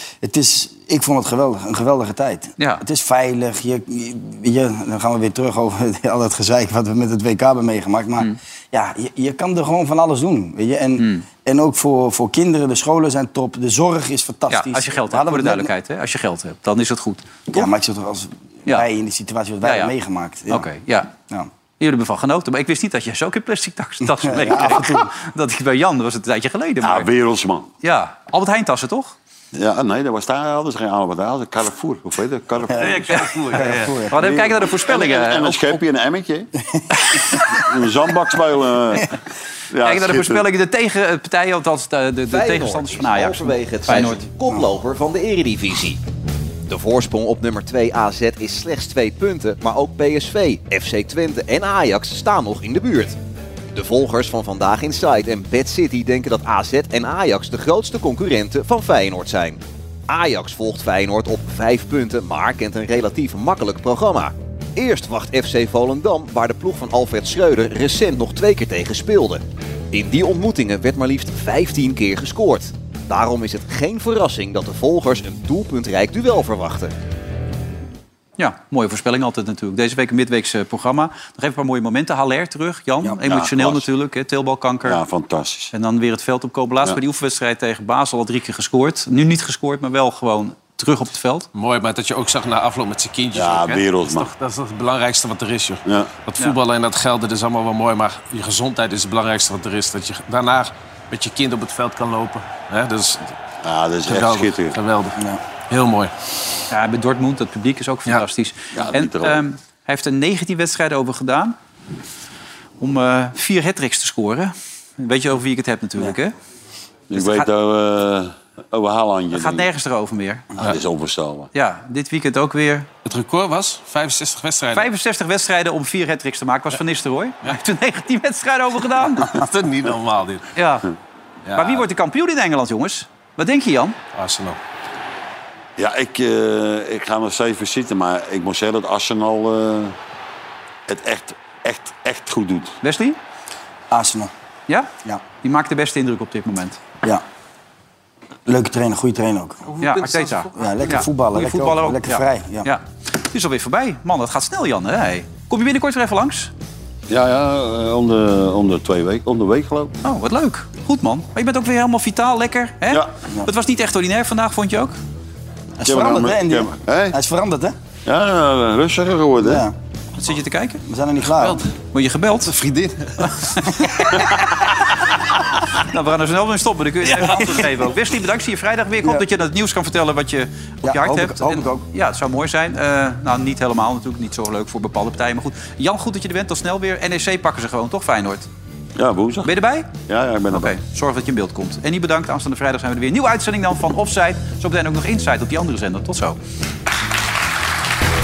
Het is, ik vond het geweldig, een geweldige tijd. Ja. Het is veilig. Je, je, je- dan gaan we weer terug over al dat gezeik wat we met het WK hebben meegemaakt. Maar Hmm. ja, je, je kan er gewoon van alles doen. Weet je? En, en ook voor, voor kinderen. De scholen zijn top. De zorg is fantastisch. Ja, als je geld Daar hebt, hadden voor de we het net- duidelijkheid. Hè? Als je geld hebt, dan is het goed. Ja, maar ik zit toch als Ja. wij in die situatie wat wij Ja, ja. hebben meegemaakt. Oké, ja. Ja. Jullie hebben van genoten. Maar ik wist niet dat je zo ook in plastic tas- tassen mee Ja, af en toe. Dat ik bij Jan, dat was het een tijdje geleden. Ja, Maar... Ah, wereldsman. Ja, Albert Heijn tassen, toch? Ja, nee, dat was daar hadden ze geen Albert Heijn. Carrefour, of weet je, Carrefour. Ja, Carrefour, ja, ja. We hadden even kijken naar de voorspellingen. En, en, en een schepje, een emmetje. een zandbak spelen. eh, Ja, Kijk naar de schitterend. voorspelling. De tegenpartijen, althans de, de, de tegenstanders van Ajax. Halverwege het seizoen koploper van de Eredivisie. De voorsprong op nummer 2 AZ is slechts 2 punten, maar ook PSV, FC Twente en Ajax staan nog in de buurt. De volgers van Vandaag Inside en Bad City denken dat AZ en Ajax de grootste concurrenten van Feyenoord zijn. Ajax volgt Feyenoord op 5 punten, maar kent een relatief makkelijk programma. Eerst wacht FC Volendam, waar de ploeg van Alfred Schreuder recent nog twee keer tegen speelde. In die ontmoetingen werd maar liefst 15 keer gescoord. Daarom is het geen verrassing dat de volgers een doelpuntrijk duel verwachten. Ja, mooie voorspelling altijd natuurlijk. Deze week een midweeks eh, programma. Nog even een paar mooie momenten. Haller terug, Jan. Emotioneel Ja, natuurlijk, hè, teelbalkanker. Ja, fantastisch. En dan weer het veld opkomen. Laatst Ja. bij die oefenwedstrijd tegen Basel al drie keer gescoord. Nu niet gescoord, maar wel gewoon terug op het veld. Mooi, maar dat je ook zag na afloop met zijn kindjes. Ja, ook, hè. wereldsman. Dat is, toch, dat is toch het belangrijkste wat er is, joh. Ja. Dat voetballen en dat geld, dat is allemaal wel mooi. Maar je gezondheid is het belangrijkste wat er is. Dat je daarna met je kind op het veld kan lopen. Hè, dus Ja, dat is echt Geweldig, schitterend. Geweldig. Heel mooi. Ja, bij Dortmund, dat publiek is ook fantastisch. en ehm, hij heeft er 19 wedstrijden over gedaan om eh, vier hattricks te scoren. Weet je over wie ik het heb natuurlijk, hè? Ik Dus het weet gaat- over, eh over Haalandje. Het gaat denk ik. nergens erover meer. Ah, Dat is onvoorstelbaar. Ja, dit weekend ook weer. Het record was 65 wedstrijden. 65 wedstrijden om vier hattricks te maken was Van Nistelrooy. Hij heeft er 19 wedstrijden over gedaan. Dat is toch niet normaal, dit. Ja. Maar wie wordt de kampioen in Engeland, jongens? Wat denk je, Jan? Arsenal. Ja, ik, eh, ik ga nog steeds voor zitten, maar ik moet zeggen dat Arsenal eh, het echt, echt, echt goed doet. Wesley? Arsenal. Ja? Ja. Die maakt de beste indruk op dit moment. Ja. Leuke trainer, goede trainer ook. Ja, Arteta. Ja, lekker voetballen. Goeie Lekker, voetballer ook. lekker Ja. vrij. Ja. Ja. Het is alweer voorbij. Man, dat gaat snel, Jan. Hè? Hey. Kom je binnenkort weer even langs? Ja, ja, eh, om de, om de twee weken, om de week geloof ik. Oh, wat leuk. Goed, man. Maar je bent ook weer helemaal vitaal, lekker. Hè? Ja. Het was niet echt ordinair vandaag, vond je ook? Hij is veranderd, hè? Andy? Hij is veranderd, hè? Ja, eh, rustiger geworden. Ja. Wat zit je te kijken? We zijn er niet klaar. Word je gebeld? vriendin. nou, we gaan er snel mee stoppen. Dan kun je het even antwoord geven. ook. Wesley, bedankt. Zie je vrijdag weer. Ik hoop dat je het nieuws kan vertellen wat je op je hart hoop ik- hebt. hoop En- ik ook. Ja, het zou mooi zijn. Eh, nou, niet helemaal natuurlijk. Niet zo leuk voor bepaalde partijen. Maar goed. Jan, goed dat je er bent. Tot snel weer. NEC pakken ze gewoon, toch? Feyenoord. Ja, woensdag. Ben je erbij? Ja, ja, ik ben Oké, erbij. zorg dat je in beeld komt. En die bedankt. Aanstaande vrijdag zijn we er weer. Nieuwe uitzending dan van Offside. Zo meteen ook nog Inside op die andere zender. Tot zo.